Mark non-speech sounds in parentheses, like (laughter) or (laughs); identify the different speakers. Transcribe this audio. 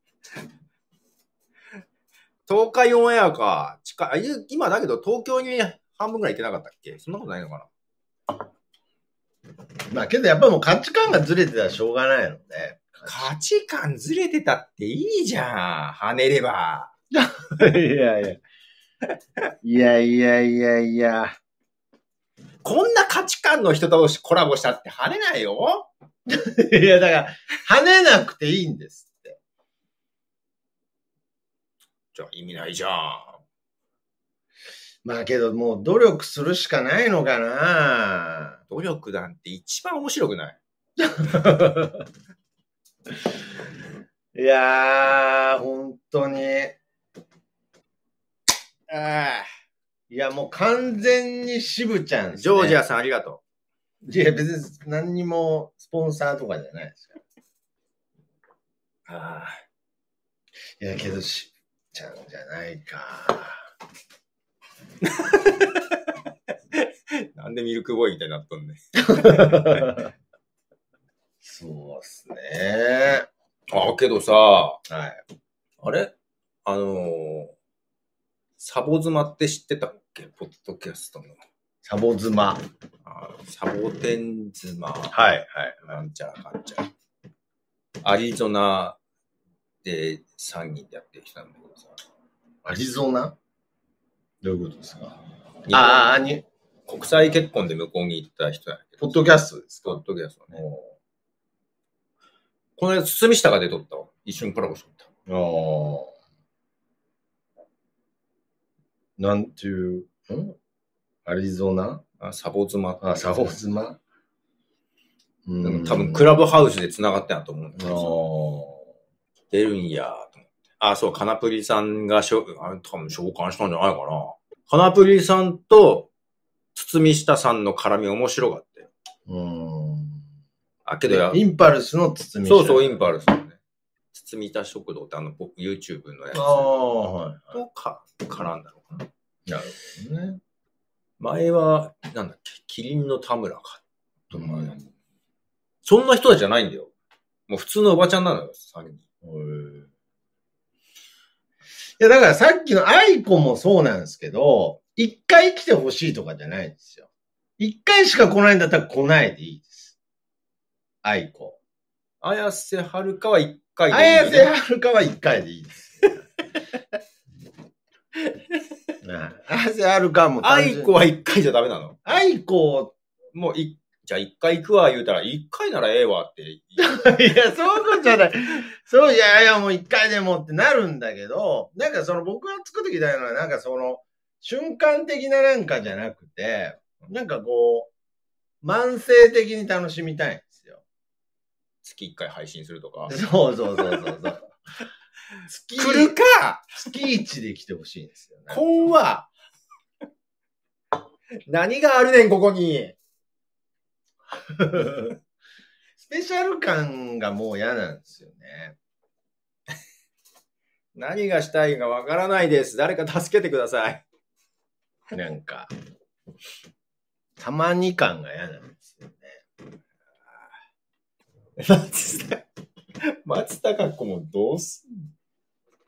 Speaker 1: 東海オンエアか。近いあい今だけど東京に半分ぐらい行ってなかったっけそんなことないのかな
Speaker 2: まあけど、やっぱもう価値観がずれてたらしょうがないの
Speaker 1: 価値観ずれてたっていいじゃん。跳ねれば。
Speaker 2: で。いやいや。いやいやいやいや。
Speaker 1: こんな価値観の人とコラボしたって跳ねないよ。
Speaker 2: いや、だから、跳ねなくていいんですって。
Speaker 1: じゃあ意味ないじゃん。
Speaker 2: まあけど、もう努力するしかないのかな
Speaker 1: 努力なんて一番面白くない。
Speaker 2: いやー、本当に。
Speaker 1: あ
Speaker 2: いや、もう完全に渋ちゃん、
Speaker 1: あ。ジョージ
Speaker 2: ア。
Speaker 1: アさんありがと
Speaker 2: いや、別に何にもスポンサーとかじゃないですか
Speaker 1: う。ああ。
Speaker 2: ら。いや、けど渋ちゃんじゃない (laughs) か。
Speaker 1: なんでミルクボーイみたいになったんで。
Speaker 2: そうっすね。
Speaker 1: ああ、けどさ、
Speaker 2: はい。
Speaker 1: あれあのーサボ妻って知ってたっけポッドキャストの。
Speaker 2: サボ妻。
Speaker 1: あーサボテン妻。
Speaker 2: はい、はい。
Speaker 1: なんちゃらかんちゃら。アリゾナで3人でやってきたんだけどさ。
Speaker 2: アリゾナどういうことですか
Speaker 1: 日本
Speaker 2: ああ、に、
Speaker 1: 国際結婚で向こうに行った人なんだけど。
Speaker 2: ポッドキャストです
Speaker 1: ポ
Speaker 2: か
Speaker 1: ッドキャストね。この間、堤下が出とったわ。一緒にコラボしとった。
Speaker 2: ああ。なんていう、んアリゾナ
Speaker 1: あサボ妻って
Speaker 2: あ、サボズマう
Speaker 1: で
Speaker 2: ん
Speaker 1: も多分クラブハウスで繋がってんだと思うんだけ
Speaker 2: あ
Speaker 1: どさ。出るんやと思って。あ、そう、カナプリさんがしょ、あ多分召喚したんじゃないかな。カナプリさんと、堤下さんの絡み面白かったよ。
Speaker 2: あ。うん。
Speaker 1: あ、けどや、
Speaker 2: インパルスの包み
Speaker 1: そうそう、イ
Speaker 2: ン
Speaker 1: ンパルスのね。堤下食堂ってあの、僕 YouTube のやつ
Speaker 2: ああ、はい。
Speaker 1: とか、絡んだのかな。
Speaker 2: なるほどね。
Speaker 1: 前は、なんだっけ、キリンの田村か。とか
Speaker 2: うん
Speaker 1: ねそんな人たちじゃないんだよ。もう普通のおばちゃんなのよ、3人。
Speaker 2: いや、だからさっきのアイコもそうなんですけど、一回来てほしいとかじゃないんですよ。一回しか来ないんだったら来ないでいいです。アイコ。
Speaker 1: 綾瀬はるかは1回でいいよ
Speaker 2: 綾
Speaker 1: ね
Speaker 2: 瀬はるかは一回でいいです。はい綾瀬はるかはもう単
Speaker 1: あ
Speaker 2: 純
Speaker 1: いこは1回じゃダメなの
Speaker 2: アイコ
Speaker 1: もうい、じゃあ一回行くわ、言うたら、一回ならええわって言う。
Speaker 2: いや、 (laughs) そういうことじゃない。そう、いやいや、もう一回でもってなるんだけど、なんかその僕が作ってきたいのは、なんかその、瞬間的ななんかじゃなくて、なんかこう、慢性的に楽しみたいんですよ。
Speaker 1: 月一回配信するとか。
Speaker 2: そうそうそうそう
Speaker 1: (laughs)
Speaker 2: そう。月、
Speaker 1: 来るか
Speaker 2: 月一で来てほしいんですよ、ね。
Speaker 1: こんは何があるねん、ここに。
Speaker 2: スペシャル感がもう嫌なんですよね。
Speaker 1: 何がしたいかわからないです。誰か助けてください。
Speaker 2: なんか、たまに感が嫌なんですよね。
Speaker 1: 松田、松たか子もどうす